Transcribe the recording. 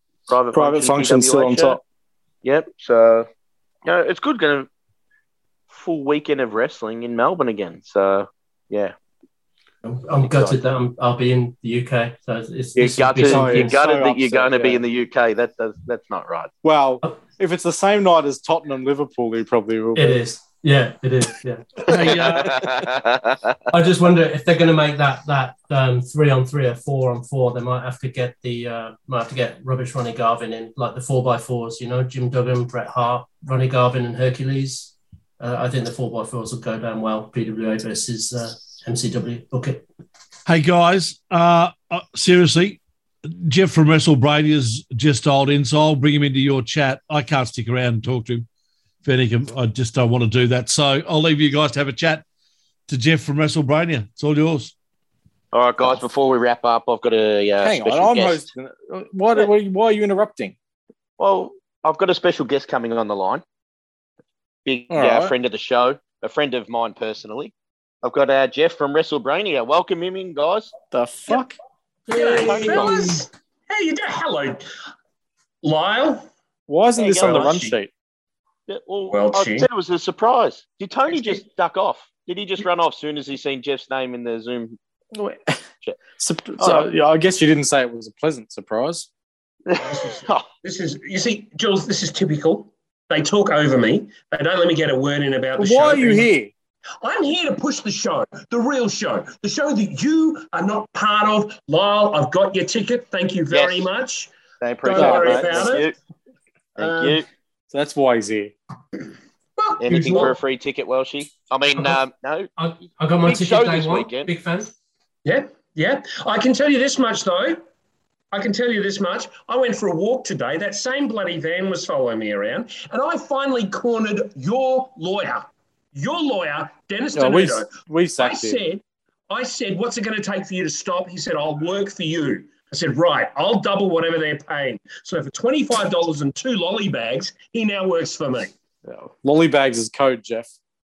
private Private function still on top. Yep. So, you know, it's good. Going to full weekend of wrestling in Melbourne again. So, yeah, I'm, I'm gutted that I'm, I'll be in the UK. So it's, it's, you're this will be gutted. something- You're gutted so that you're going to be in the UK. That does that's not right. Well, if it's the same night as Tottenham Liverpool, he probably will. It be. is. Yeah, it is. Yeah. Hey, uh, I just wonder if they're going to make that that um, three on three or four on four. They might have to get the uh, might have to get Rugged Ronnie Garvin in like the four by fours. You know, Jim Duggan, Bret Hart, Ronnie Garvin, and Hercules. Uh, I think the four by fours will go down well. PWA versus uh, MCW. Okay. hey guys, uh, uh, seriously, Jeff from WrestleBrania has just dialed in, so I'll bring him into your chat. I can't stick around and talk to him. Fair dinkum, I just don't want to do that. So I'll leave you guys to have a chat to Jeff from WrestleBrania. It's all yours. All right, guys. Before we wrap up, I've got a uh, Hang on, special I'm guest. hosting. Why, do- why, why are you interrupting? Well, I've got a special guest coming on the line. Big All uh, right. friend of the show, a friend of mine personally. I've got uh, Jeff from WrestleBrania. Welcome him in, guys. The fuck? G'day, Tony fellas. How you doing? Hello, Lyle. Why isn't There this on the run Archie. sheet? Yeah, well, Well, I Chi. said it was a surprise. Did Tony Actually- just duck off? Did he just run off as soon as he seen Jeff's name in the Zoom? Sup- All so, yeah, I guess you didn't say it was a pleasant surprise. oh, This is, you see, Jules, this is typical. They talk over me. They don't let me get a word in about the show. Why are you here? I'm here to push the show, the real show, the show that you are not part of. Lyle, I've got your ticket. Thank you very Yes. much. They appreciate Don't worry mate. about Thank it. you. Thank Um, you. So that's why he's here. Well, Anything for a free ticket, Welshie? I mean, um, no. I, I got my Big ticket show day this one. weekend. Big fan. Yeah, yeah. I can tell you this much though. I can tell you this much. I went for a walk today. That same bloody van was following me around, and I finally cornered your lawyer, your lawyer, Dennis No, we, Denuto. we I sacked him. said, I said, what's it going to take for you to stop? He said, I'll work for you. I said, right, I'll double whatever they're paying. So for twenty-five dollars and two lolly bags, he now works for me. Yeah. Lollybags is code, Jeff.